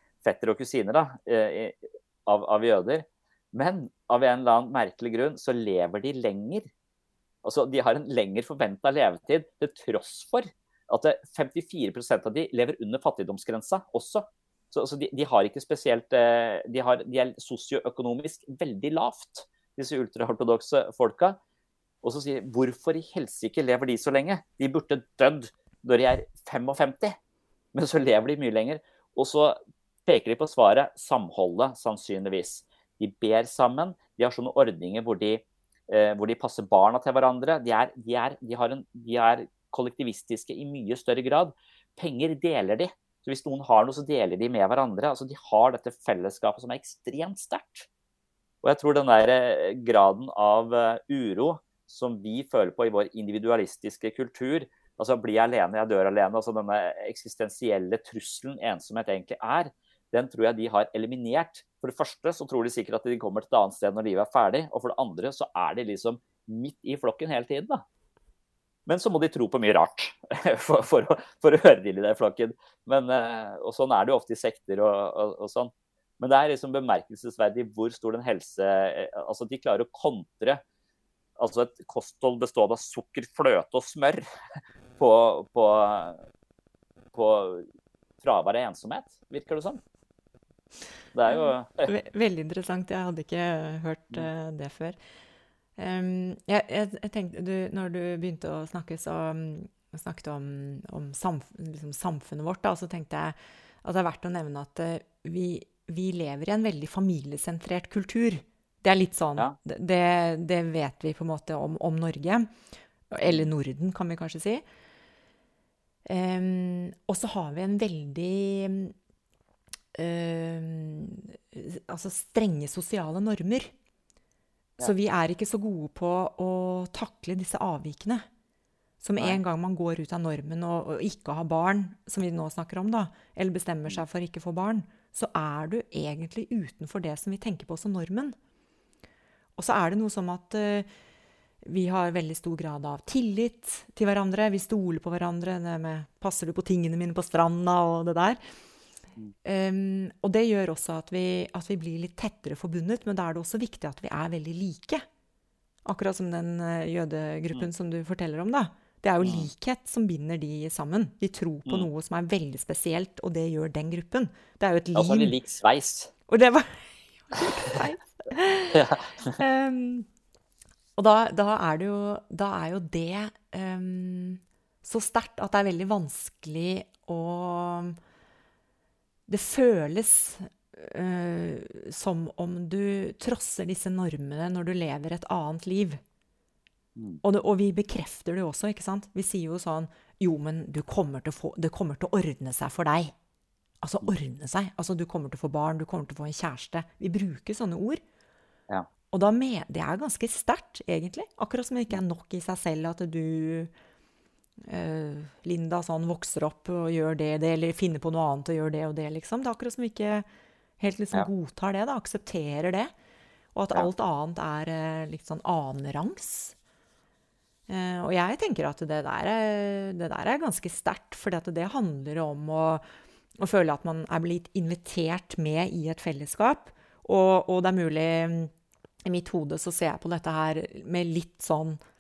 fettere og kusiner da, eh, av, av, jøder. Men av en eller annen merkelig grunn så lever de lenger. Altså, De har en lengre forventa levetid til tross for at 54% av de lever under fattigdomsgrensa også. Så, så de, de, har ikke spesielt eh, De, har, de er sosioøkonomisk veldig lavt, disse ultraortodokse folka. Og så sier de hvorfor i helsike lever de så lenge? De burde dødd når de er 55, men så lever de mye lenger. Og så peker de på svaret samholdet, sannsynligvis. De ber sammen. De har sånne ordninger hvor de, eh, hvor de passer barna til hverandre. De er, de er, en, de er kollektivistiske i mye større grad. Penger deler de. Så Hvis noen har noe, så deler de med hverandre. Altså, De har dette fellesskapet som er ekstremt sterkt. Og jeg tror den der eh, graden av eh, uro som vi føler på i vår individualistiske kultur, altså bli alene, jeg dør alene, altså denne eksistensielle trusselen ensomhet egentlig er, den tror jeg de har eliminert. For det første så tror de sikkert at de kommer til et annet sted når livet er ferdig, og for det andre så er de liksom midt i flokken hele tiden. da. Men så må de tro på mye rart for, for, å, for å, høre til i den flokken. Men, eh, og sånn er det jo ofte i sekter og, og, og, sånn. Men det er liksom bemerkelsesverdig hvor stor den helse eh, Altså de klarer å kontre altså et kosthold bestående av sukker, fløte og smør på, på, på fravær av ensomhet, virker det som. Det er jo Veldig interessant. Jeg hadde ikke hørt uh, det før. Um, jeg, jeg, tenkte, du, når du begynte å snakke, så um, snakket om, om samf liksom samfunnet vårt, da, så tenkte jeg at det er verdt å nevne at uh, vi, vi, lever i en veldig familiesentrert kultur. Det er litt sånn ja. det, det, vet vi på en måte om, om, Norge. Eller Norden, kan vi kanskje si. Um, og så har vi en veldig altså strenge sosiale normer. Ja. Så vi er ikke så gode på å takle disse avvikene. Så med en gang man går ut av normen og, og, ikke har barn, som vi nå snakker om, da, eller bestemmer seg for ikke å få barn, så er du egentlig utenfor det som vi tenker på som normen. Og så er det noe som at uh, vi har veldig stor grad av tillit til hverandre. Vi stoler på hverandre. Det med 'passer du på tingene mine på stranda' og det der. Um, og det gjør også at vi, at vi, blir litt tettere forbundet, men da er det også viktig at vi er veldig like. Akkurat som den uh, jødegruppen som du forteller om. da. Det er jo likhet som binder de sammen. De tror på mm. noe som er veldig spesielt, og det gjør den gruppen. Det er jo et liv. Og så har de lik sveis. Og det var ja. um, og da, da, er det jo, da er jo det um, så sterkt at det er veldig vanskelig å det føles uh, som om du trosser disse normene når du lever et annet liv. Mm. Og, det, og, vi bekrefter det også, ikke sant? Vi sier jo sånn Jo, men kommer få, det kommer til å ordne seg for deg. Altså mm. ordne seg. Altså du kommer til å få barn, du kommer til å få en kjæreste. Vi bruker sånne ord. Ja. Og da med, det er ganske sterkt, egentlig. Akkurat som det ikke er nok i seg selv at du Linda sånn vokser opp og gjør det, det, eller finner på noe annet og gjør det og det, liksom. Det er akkurat som vi ikke helt liksom ja. godtar det, da, aksepterer det. Og at ja. alt annet er uh, litt sånn annenrangs. Uh, og jeg tenker at det der er, det der er ganske sterkt, for det handler om å, å, føle at man er blitt invitert med i et fellesskap. Og, og det er mulig I mitt hode så ser jeg på dette her med litt sånn